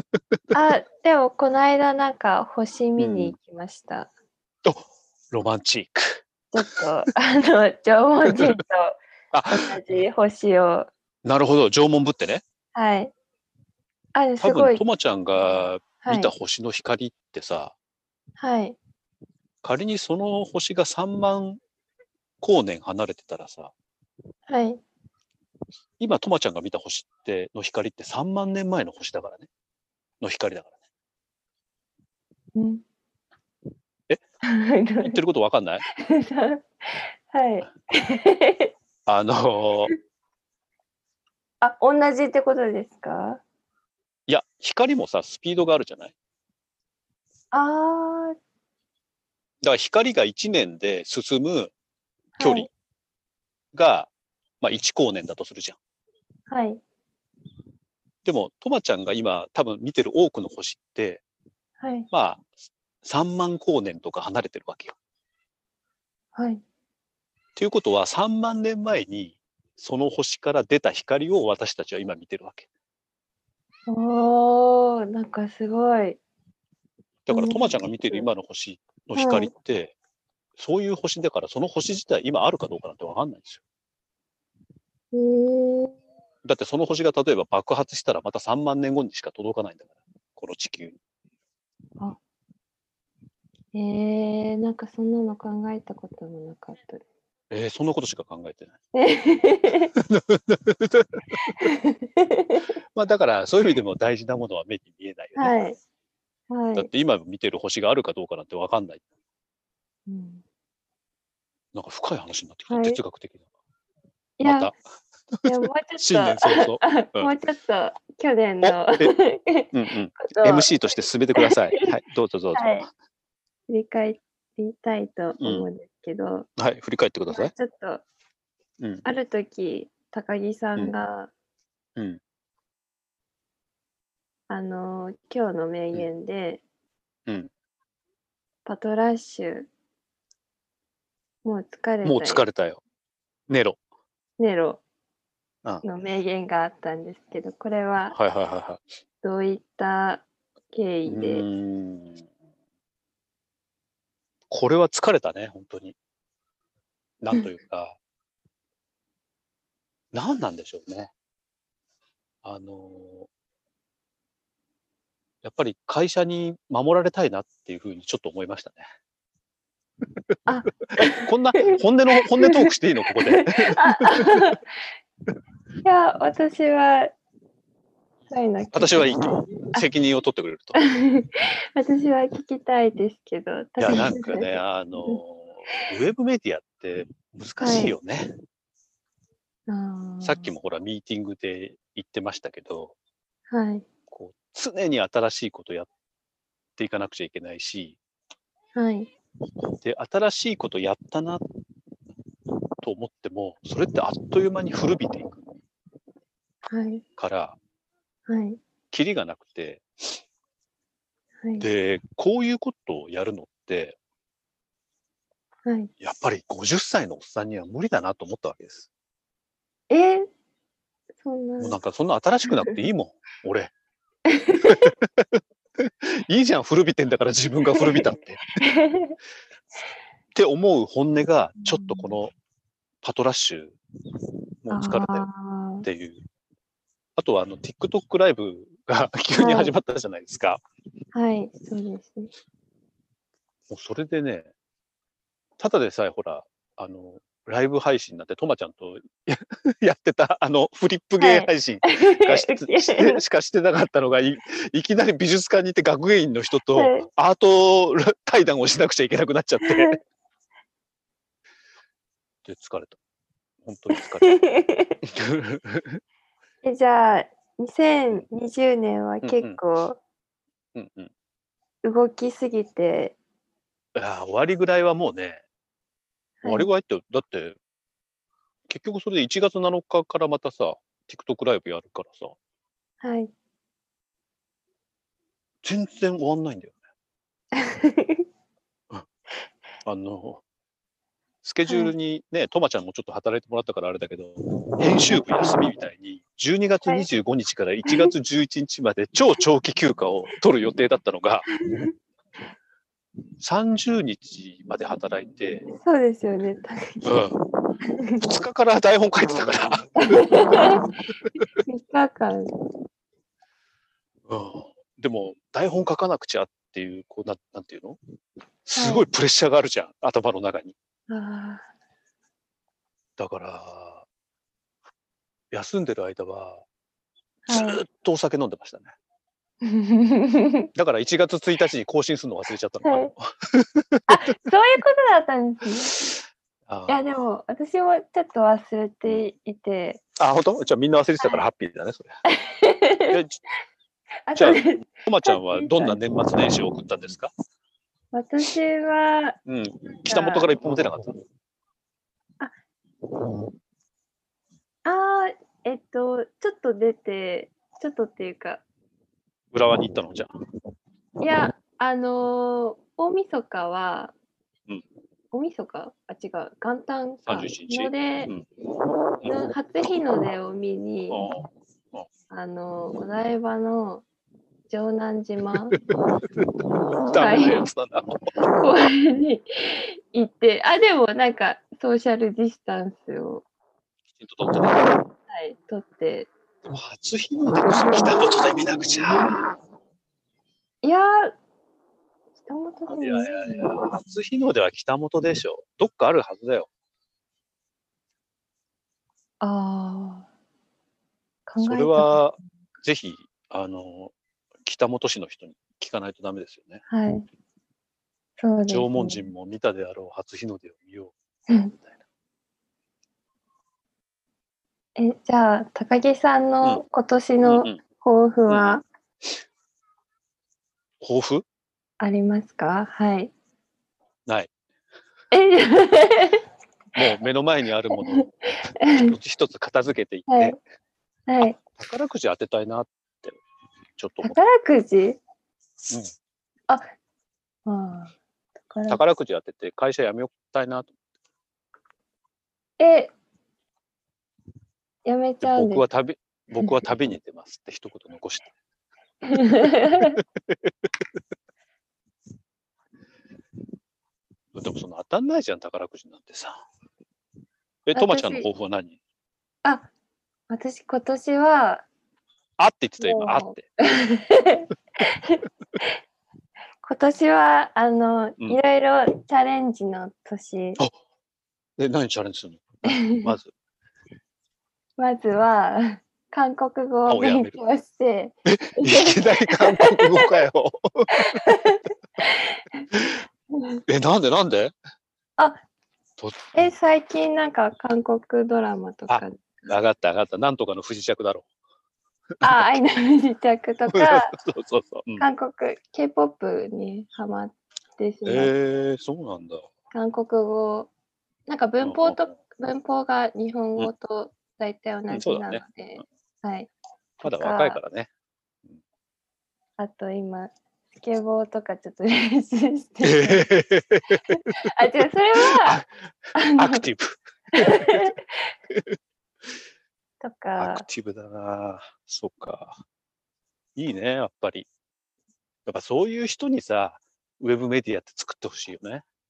あ、でも、この間、なんか、星見に行きました。おロマンチック。ちょっと、あの、縄文人と同あ、じ星を。なるほど。縄文ぶってね。はい。あ、す多ご分、いと。まちゃんがは見いた。星の光ってさ、はい。仮にその星が3万光年離れてたらさ、はい。今、とまちゃんが見た星って、の光って3万年前の星だからね。の光だからね。うんえ は言ってることわかんない い。あのーあ、同じってことですかいや、光もさ、スピードがあるじゃないああ、だから光が1年で進む距離はいが、まあ1光年だとするじゃん。はい。でも、とまちゃんが今多分見てる多くの星って、はい。まあ3万光年とか離れてるわけよ。はい。ということは3万年前にその星から出た光を私たちは今見てるわけ。おー、なんかすごい。だからうんとまちゃんが見てる今の星の光って、そういう星だからその星自体今あるかどうかなんてわかんないんですよ。へーだってその星が例えば爆発したらまた3万年後にしか届かないんだから、この地球に。えー、なんかそんなの考えたこともなかったで えーそんなことしか考えてない。す。まあだからそういう意味でも大事なものは目に見えないよね。はい。はだっい。て今見てる星があるかどうかなんてわかんない。うんなんか深い話になってきた、はい哲学的いな。や、また、いやもうち新ょっ年と、早々。うんもうちょっと去年のお こえうんうん。とを MC として進めてください。はい、どうぞどうぞ。はい振り返りたいと思うんですけど、はい、振り返ってくだまさあい。ちょっとうんある時高木さんが、うんあの今日の名言で、うんパトラッシュもう疲れたよもう疲れたよ。ネロ。ネロうんの名言があったんですけどこれははいはいはいはどういった経い。う緯で、ーん。これは疲れたね、本当に。なんというか。 なんなんでしょうね。あのーやっぱり会社に守られたいなっていうふうにちょっと思いましたね。あこんな本音の本音トークしていいのここで。あ いや私はそういうの聞き私はいいと。責任を取ってくれると。 私は聞きたいですけど、いや、なんかね、あのー、ウェブメディアって難しいよね。うんさっき。もほら、ミーティングで言ってましたけど、はい、こう常に新しいことやっていかなくちゃいけないし、はい、で、新しいことやったなと思っても、それってあっという間に古びていくはい、から、はい、キリがなくて、はい、で、こういうことをやるのって、はい。やっぱり50歳のおっさんには無理だなと思ったわけです。えー、そんもうなな。ん かそんな新しくなくていいもん、俺。 いいじゃん、古びてんだから自分が古びたって。って思う本音が、ちょっとこのパトラッシュ、もう疲れたよあっていう。あとはあの TikTok ライブが急に始まったじゃないですか。ーはい、そうですね。もうそれでね、ただでさえほら、あの、ライブ配信なんて、とまちゃんとや ってた、あの、フリップゲー配信がし してしかしてなかったのがい、いきなり美術館に行って学芸員の人とはいアート対談をしなくちゃいけなくなっちゃ って。で、疲れた。本当に疲れ た。えじゃあ、2020年は結構うんうん。動きすぎて、いやー終わりぐらいはもうね、終はいわりぐらいって、だって、結局それで1月7日からまたさ、TikTok ライブやるからさ、はい。 全然終わんないんだよね。あの、スケジュールにね、とまちゃんもちょっと働いてもらったからあれだけど、編集部休みみたいに、12月はい25日から1月11日まで超長期休暇を取る予定だったの が、30日まで働いて、そうですよね。高木うん、2日から台本書いてたから、 3日間。うん、でも台本書かなくちゃっていう、こうななんていうのすごいプレッシャーがあるじゃん、頭の中に。あだから、休んでる間は、ずはいーっとお酒飲んでましたね。 だから1月1日に更新するの忘れちゃったのかなはい。そういうことだったんですね。あいや、ーでも、私もちょっと忘れていて。あ、本当じゃあみんな忘れてたからハッピーだね、それ。えちあじゃとあで、とまちゃん はどんな年末年始を送ったんですか私は、うん。北本から一歩も出なかった。ああ、えっと、ちょっと出て、ちょっとっていうか、浦和に行ったのじゃあ。いや、あのー大晦日は、うん大晦日あ、違う、元旦か。 31日日の出うんの、初日の出を見に、ああのーお台場の城 南島ーダメな海やつなんだ。公園に行って、あ、でもなんか、ソーシャルディスタンスを、きちんと撮ってた。はい、取って、でも初日の出を北本で見なくちゃ。いやー、人元いでやもいやいや、初日の出は北本でしょ。どっかあるはずだよ。ああ、考えそたれは、ぜひ、あの、北本市の人に聞かないとダメですよね。はい。そうです、ね。縄文人も見たであろう初日の出を見よう。みうんたいなえ、じゃあ、高木さんうの今年うんのうん抱負は抱負ありますか、はい。ない。え、 もう目の前にあるものを一つ一つ片付けていって、はい。はい。宝くじ当てたいなって、ちょっと思って、宝くじうんああ宝く宝くじ当てて会社辞めようたいなとじ。え、やめちゃ思うって、僕はんで旅、僕は旅に出ますって一言残して。す。でもその当たんないじゃん、宝くじなんてさ。え、私とまちゃんの抱負は何 あ、私今年は、あって言ってたよ今、あもっうて。今年は、あうの、んいろいろチャレンジの年。え、何チャレンジするのまず。 まずは、韓国語をあや勉める強して、いきなり韓国語かよ。 え、なんでなんであとえ、最近なんか韓国ドラマとか、上がった上がった。なんとかの不時着だろ あ、アイナの自着とう。そうか、そうそう。うん韓国、K-POP にハマってしまって、えー、そうなんだ。韓国語、なんか文法うんうとん、文法が日本語と大体同うんそじうだなのねで、はい。まだ若いからね。あと今、スケボーとかちょっと練習してて、えーあ、違う、それは、あの アクティブ。 とアかク、ティブだな。そっか。いいね、やっぱり。やっぱそういう人にさ、ウェブメディアって作ってほしいよね。